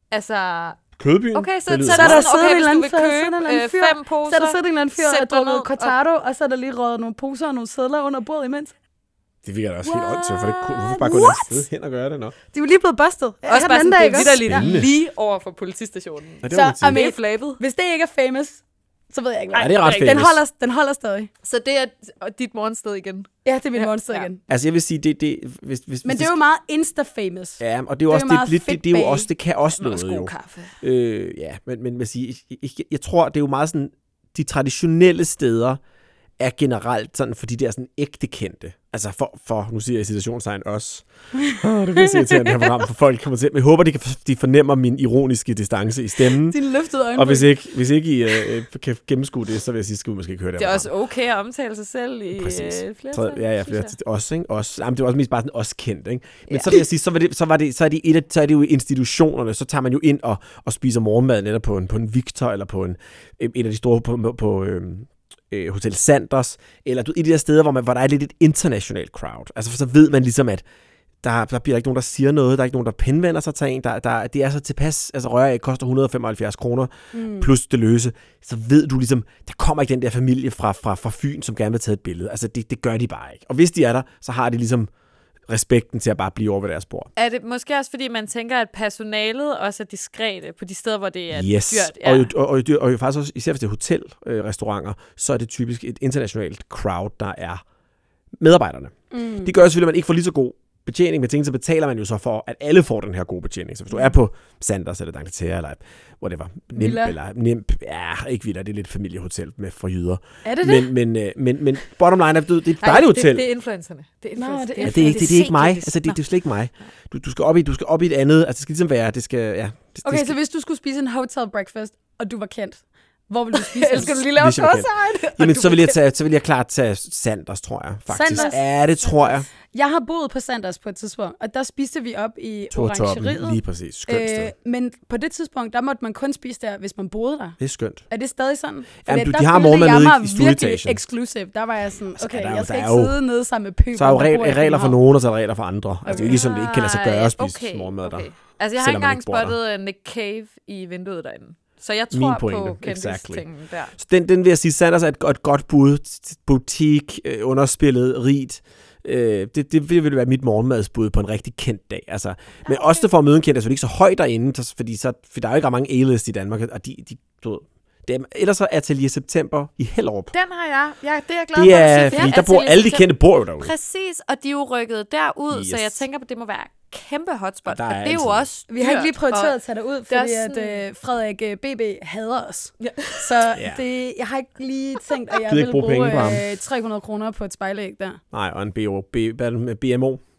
Altså, Kødbyen? okay, så, Det lyder så, Så er smart. der sådan, siddet okay, en eller anden hvis du vil fyr- købe sådan en eller øh, anden fyr- fem poser, Så er der siddet en eller anden fyr sæt og dig har drukket ned cortado, og så er der lige røget nogle poser og nogle sædler under bordet imens. Det virker da også helt åndssigt, for det kunne, hvorfor bare gå What? et andet sted hen og gøre det, nå? De er jo lige blevet bustet. og- Også bare sådan, det er vidderligt Ja. lige over for politistationen. Nej, det Så, var så, amen. Med flabet. Hvis det ikke er famous, så ved jeg ikke, Ja, hvad det er ret det er fedt. den holder, den holder stadig. Så det er og dit morgensted igen. Ja, det er mit Ja, monster ja. igen. Altså, jeg vil sige, det, det, hvis, hvis, Men hvis det er jo meget insta-famous. Ja, og det det er jo er også jo meget det, lidt, det, fedt det, er jo bag. også, det kan også Med noget, god jo. kaffe. Øh, ja, men, men man siger, jeg, jeg, jeg tror, det er jo meget sådan, de traditionelle steder er generelt sådan, fordi det er sådan ægte kendte. Altså for, for nu siger jeg i citationstegn os. Åh, det bliver så irriterende, det her program for folk kommer til. Men jeg håber, de, kan, de fornemmer min ironiske distance i stemmen. Din løftede øjne. Og hvis ikke, hvis ikke I øh, øh, kan gennemskue det, så vil jeg sige, skal vi måske ikke høre det Det er her også okay at omtale sig selv i Præcis. øh, flere program. Træd- Ja, ja, flere, os, ikke? Os. Jamen, det var også mest bare sådan os kendt, ikke? Men Ja. så vil jeg sige, så, var det, så, var det, så, er det et af, så er det jo institutionerne, så tager man jo ind og, og spiser morgenmad netop på en, på en Victor, eller på en, øh, et af de store på, på, på øhm, øh, Hotel Sanders, eller du, ved, et af de der steder, hvor, man, hvor der er lidt et internationalt crowd. Altså, for så ved man ligesom, at der, der bliver ikke nogen, der siger noget, der er ikke nogen, der penvender sig til en, der, der, det er så tilpas, altså rører jeg koster 175 kroner, mm. plus det løse, så ved du ligesom, der kommer ikke den der familie fra, fra, fra Fyn, som gerne vil tage et billede. Altså det, det gør de bare ikke. Og hvis de er der, så har de ligesom respekten til at bare blive over ved deres bord. Er det måske også, fordi man tænker, at personalet også er diskrete på de steder, hvor det er yes. dyrt? Og, jo, og, og, jo dyr- og jo faktisk også, især hvis det er hotelrestauranter, øh, så er det typisk et internationalt crowd, der er medarbejderne. Mm. Det gør selvfølgelig, at man ikke får lige så god betjening med ting, så betaler man jo så for, at alle får den her gode betjening. Så hvis du er på Sanders eller D'Angleterre eller whatever, Nimp Villa. eller Nimp, ja, ikke Villa, det er lidt familiehotel med for jyder. Er det det? Men, men, øh, men, men bottom line er, du ved, det er et Nej, dejligt Det, hotel. det er influencerne. Det er influencerne. det er Ja, det, er ikke, det, det er ikke mig. Altså, det, det er slet ikke mig. Du, du, skal op i, du skal op i et andet. Altså, det skal ligesom være... Det skal, ja, det, Okay, det så skal, hvis du skulle spise en hotel breakfast, og du var kendt, hvor ville du spise Jeg elsker, du lige laver Hvis jeg var kendt. korsegn. jamen, så vil, jeg tage, så vil jeg klart tage Sanders, tror jeg. Faktisk. Sanders. Ja, det tror jeg. Jeg har boet på Sanders på et tidspunkt, og der spiste vi op i Tortoppen, orangeriet. lige præcis. Skønt sted. Øh, men på det tidspunkt, der måtte man kun spise der, hvis man boede der. Det er skønt. Er det stadig sådan? Fordi Jamen, du- der de har følte morgenmad jeg nede i- mig i virkelig stueetagen. Altså, exclusive. Der var jeg sådan, okay, der er jo- jeg skal der er ikke jo- sidde nede sammen med pøber. Så er jo regler, regler for nogen, og så er der regler for andre. Altså, det er jo ikke sådan, det ikke kan lade sig gøre at spise okay, morgenmad der. Okay. Altså, jeg har selvom ikke man engang ikke bor der. spottet øh, Nick Cave i vinduet derinde. Så jeg Min tror pointe, på kendtistingen der. Så den, den vil jeg sige, Sanders er et godt, godt bud. Butik, øh, underspillet, rigt. Øh, det, det ville være mit morgenmadsbud på en rigtig kendt dag. Altså. Men okay. også det for at møde en kendt er selvfølgelig ikke så højt derinde, så- fordi, så, for der er jo ikke ret mange A-list i Danmark, og de, de du ved, dem. Ellers så Atelier September i Hellerup. Den har jeg. Ja, det er jeg glad Det for, er, at du siger. fordi Ja, altså, der bor Atelier alle de September. kendte bor jo derude. Præcis, og de er jo rykket derud, så Yes. jeg tænker på, at det må være kæmpe hotspot. Og Og, der og er det er jo altid- også Vi har ikke lige dyrt, og- prioriteret at tage dig ud, er fordi sådan- at øh, Frederik øh, BB hader os. Ja. Så Ja. det, jeg har ikke lige tænkt, at jeg Gider ikke ville bruge penge på ham. bruge øh, 300 kroner på et spejlæg der. Nej, og en BO, B, hvad er det med BMO?